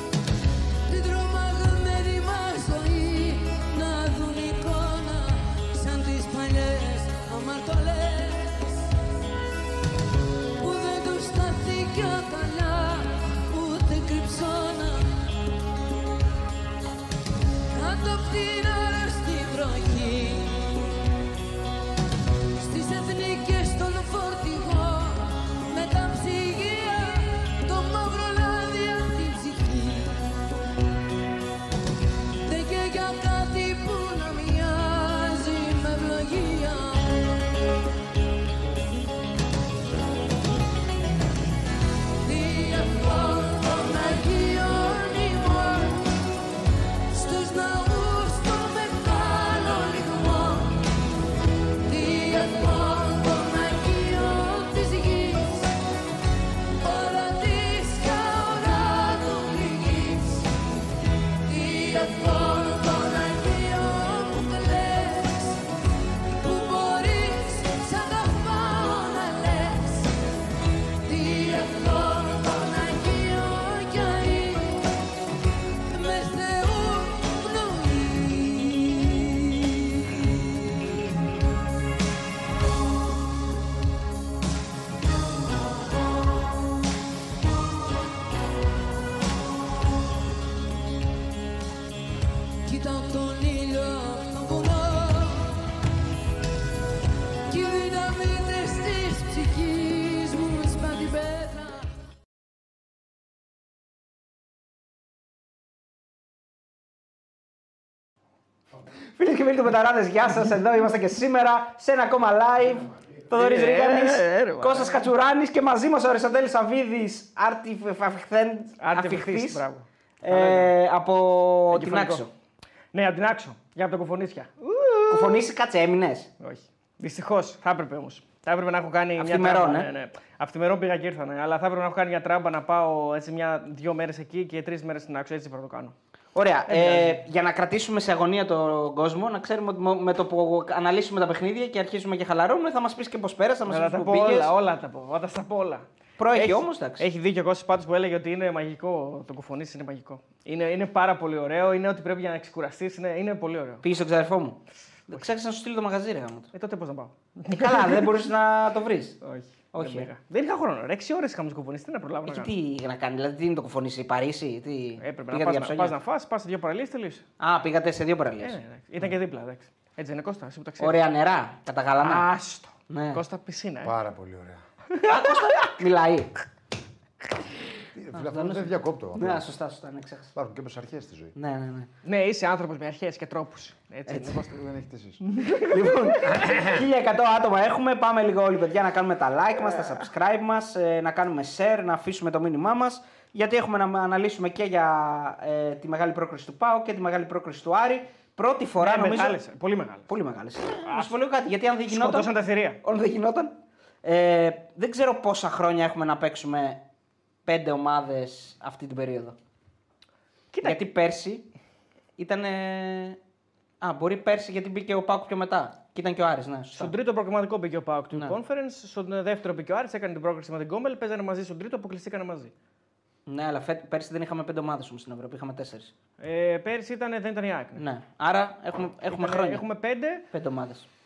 Την τρομαγμένη μας ζωή να δουν εικόνα σαν τις παλιές αμαρτωλές που δεν τους στάθηκε καλά ούτε κρυψώνα κάτω απ' την άρεστη βροχή στις εθνικές τον φορτηγό με τα ψυγεία το μαύρο λάδι απ' την ψυχή δεν και για κάτι που να μοιάζει με ευλογία Διαφόρων των Αγίων ημών στους ναούς των μεγάλων λιγμών Διεθνών των Αγίων της γης Ώρα της και ώρα του πληγής Διεθνών των Αγίων που κλαις Που μπορείς σ' αγαπάω να λες Διεθνών των Αγίων γιαΐ Με Θεού πνοή Κοίτα τον ήλιο απ' το βουνό Κι οι δυναμίτες της ψυχής μου σπάν την πέτρα Φίλε και φίλοι του Πεταράδε, γεια σα. Εδώ είμαστε και σήμερα σε ένα ακόμα live. Θοδωρή Ε, Ρίγανη, ε, ε, ρε, μα. Κώστας Κατσουράνη και μαζί μα ο Αριστοτέλη Αβίδη, Αρτιφυχθής, αρτιφαχθέν. μπράβο. Ε, από την Εγκεφαλικό. Άξο. Ναι, από την άξο. Για από τα κοφονίσια. Κουφονήσει, κάτσε, έμεινε. Όχι. Δυστυχώ. Θα έπρεπε όμω. Θα έπρεπε να έχω κάνει μια Αυθημερών, τράμπα. ε. Ναι, ναι. Αυθημερών πήγα και ήρθα, ναι. Αλλά θα έπρεπε να έχω κάνει μια τράμπα να πάω έτσι μια, δύο μέρε εκεί και τρει μέρε στην άξο. Έτσι πρέπει να το κάνω. Ωραία. Ε, για να κρατήσουμε σε αγωνία τον κόσμο, να ξέρουμε ότι μο- με το που αναλύσουμε τα παιχνίδια και αρχίσουμε και χαλαρώνουμε, θα μα πει και πώ πέρασε, θα μα Θα πει τα που πω πήγε. όλα, όλα τα πω. Όταν τα πω όλα. Προέχει Έχει- όμως, εντάξει. Έχει δίκιο ο Κώστας πάντως που έλεγε ότι είναι μαγικό το κουφονίσι, είναι μαγικό. Είναι, είναι πάρα πολύ ωραίο, είναι ότι πρέπει για να ξεκουραστείς, είναι, είναι πολύ ωραίο. Πήγε στον ξαδερφό μου. Δεν ξέχασα να σου στείλει το μαγαζί, ρε γάμο το. Ε, τότε πώς να πάω. Ε, Καλά, δεν μπορούσε να το βρει. Όχι. Όχι, ε. Δεν, πήγα. δεν είχα χρόνο. ρε. Έξι ώρες είχαμε σκουφονίσει, τι να προλάβω Εκεί να κάνω. τι είχε να κάνει, δηλαδή τι είναι το κοφονίσει, η Παρίσι, τι. Έπρεπε πήγατε Ε, να πας, να, ψώνια? πας να φας, πας σε δύο παραλίες, τελείωσε. Α, πήγατε σε δύο παραλίε. Ε, ναι, εντάξει. Ήταν και δίπλα, εντάξει. Έτσι είναι Κώστα, εσύ που τα ξέρεις. Ωραία νερά, κατά γαλανά. Άστο. Ναι. Κώστα πισίνα. Ε. Πάρα πολύ ωραία. Μιλάει. Τι, Φίλε, αυτό δεν διακόπτω. απλά. Ναι, α, σωστά, σωστά, ναι, ξέχασα. Υπάρχουν και όπως αρχέ στη ζωή. Ναι, ναι, ναι. Ναι, είσαι άνθρωπος με αρχές και τρόπους. Έτσι. λοιπόν. Δεν είμαστε- Δεν έχετε εσεί. λοιπόν, 1100 άτομα έχουμε. Πάμε λίγο όλοι, παιδιά, να κάνουμε τα like μα, τα subscribe μα, να κάνουμε share, να αφήσουμε το μήνυμά μα. Γιατί έχουμε να αναλύσουμε και για ε, τη μεγάλη πρόκριση του ΠΑΟ και τη μεγάλη πρόκριση του Άρη. Πρώτη φορά Ναι, νομίζω. μεγάλες, πολύ μεγάλες. Πολύ μεγάλε. Να σου πω λίγο κάτι, γιατί αν δεν γινόταν. Σκοτώσαν τα θηρία. Όταν δεν γινόταν. Ε, δεν ξέρω πόσα χρόνια έχουμε να παίξουμε πέντε ομάδε αυτή την περίοδο. Κοίτα, Γιατί πέρσι ήταν. ε, Α, μπορεί πέρσι γιατί μπήκε ο Πάκου πιο μετά. Και ήταν και ο Άρης, ναι. Σωστά. Στον τρίτο προγραμματικό μπήκε ο Πάοκ του Ναι. Conference, στον δεύτερο μπήκε ο Άρης, έκανε την πρόκριση με την Κόμελ, παίζανε μαζί στον τρίτο, αποκλειστήκανε μαζί. Ναι, αλλά φέτ- πέρσι δεν είχαμε πέντε ομάδε όμω στην Ευρώπη, είχαμε τέσσερι. Ε, πέρυσι ήταν, δεν ήταν η ΑΕΚ. ναι. Ναι. Άρα έχουμε, έχουμε Ήτανε- χρόνια. Έχουμε πέντε. Πέντε ομάδε.